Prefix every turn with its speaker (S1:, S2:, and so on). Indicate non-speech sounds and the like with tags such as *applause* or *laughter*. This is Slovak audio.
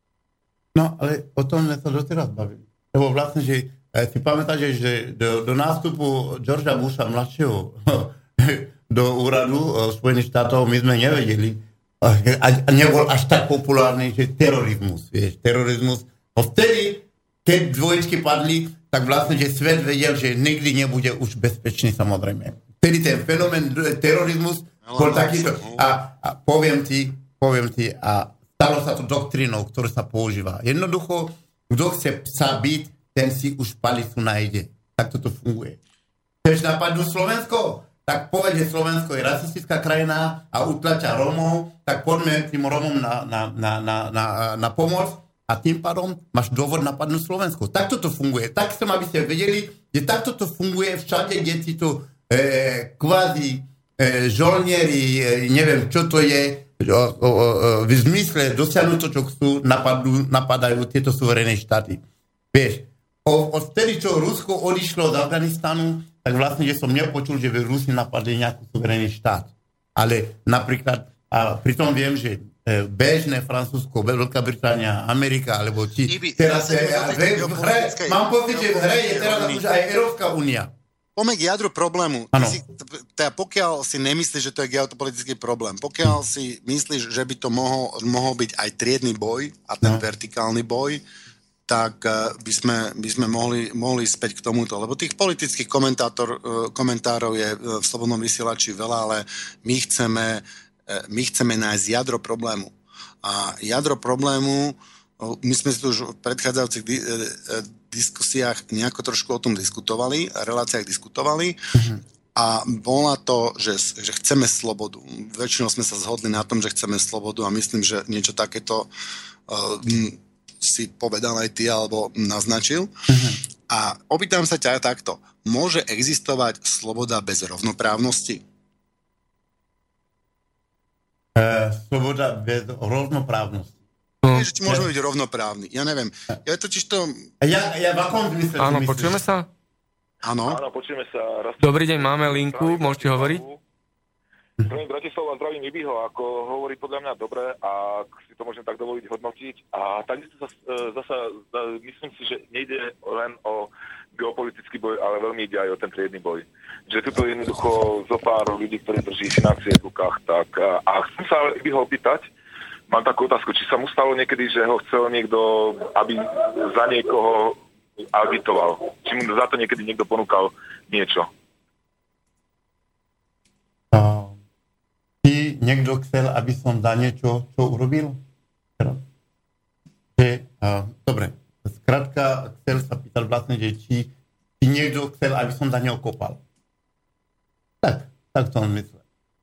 S1: No, ale o tom sa doteraz bavili. Lebo vlastne, že si pamätáte, že do, do nástupu Georgia Busha mladšieho *laughs* do úradu eh, Spojených štátov my sme nevedeli, a, nebol až tak populárny, že terorizmus, vieš, terorizmus. No vtedy, keď dvojičky padli, tak vlastne, že svet vedel, že nikdy nebude už bezpečný, samozrejme. Vtedy ten fenomén d- terorizmus bol takýto. A, a poviem ti, poviem ti, a stalo sa to doktrínou, ktorá sa používa. Jednoducho, kto chce psa byť, ten si už palicu nájde. Tak toto funguje. Chceš napadnúť Slovensko? Tak povedz, že Slovensko je rasistická krajina a utlača Romov, tak poďme tým Romom na, na, na, na, na, na pomoc a tým pádom máš dôvod napadnúť Slovensko. Takto to funguje. Tak chcem, aby ste vedeli, že takto to funguje všade, kde si tu e, kvázi e, žolnieri, e, neviem, čo to je, v zmysle dosiahnuť to, čo chcú, napadú, napadajú tieto suverénne štáty. Vieš, o, vtedy, čo Rusko odišlo z Afganistanu, tak vlastne, že som nepočul, že by Rusi napadli nejaký suverénny štát. Ale napríklad, a pritom viem, že e, bežné Francúzsko, Veľká Británia, Amerika, alebo.
S2: Ibi,
S1: teraz, e, hre,
S2: geopolitickej-
S1: mám pocit, že v hre je teraz už aj Európska únia.
S2: Poďme k jadru problému. Si, teda pokiaľ si nemyslíš, že to je geopolitický problém, pokiaľ si myslíš, že by to mohol, mohol byť aj triedny boj a ten
S1: No.
S2: vertikálny boj, tak eh, by sme, by sme mohli, mohli späť k tomuto. Lebo tých politických komentátor, eh, komentárov je eh, v Slobodnom vysielači veľa, ale my chceme my chceme nájsť jadro problému. A jadro problému, my sme si tu už v predchádzajúcich diskusiách nejako trošku o tom diskutovali, reláciách diskutovali. A bola to, že, že chceme slobodu. Väčšinou sme sa zhodli na tom, že chceme slobodu a myslím, že niečo takéto uh, si povedal aj ty alebo naznačil. A opýtam sa ťa takto. Môže existovať sloboda bez rovnoprávnosti?
S1: E, sloboda bez rovnoprávnosti.
S3: No,
S2: Že ti môžeme byť rovnoprávni. Ja neviem. Ja totiž to...
S1: Ja, ja v akom zmysle
S3: áno, počujeme sa?
S2: Áno.
S4: Áno, počujeme sa. Raz...
S3: Dobrý deň, máme linku, môžete hovoriť?
S4: Zdravím Bratislavu a zdravím Ibiho, ako hovorí podľa mňa dobre a ak si to môžem tak dovoliť hodnotiť. A takisto sa, e, zasa, za- myslím si, že nejde len o geopolitický boj, ale veľmi ide aj o ten triedny boj. Že tu jednoducho zo pár ľudí, ktorí drží financie v rukách, tak a, chcem sa Ibiho opýtať, mám takú otázku, či sa mu stalo niekedy, že ho chcel niekto, aby za niekoho agitoval. Či mu za to niekedy niekto ponúkal niečo.
S1: A, Či niekto chcel, aby som za niečo, čo urobil? Teraz. Že, dobre, skrátka chcel sa pýtať vlastne, že či, či niekto chcel, aby som za neho kopal. Tak, tak to on myslel.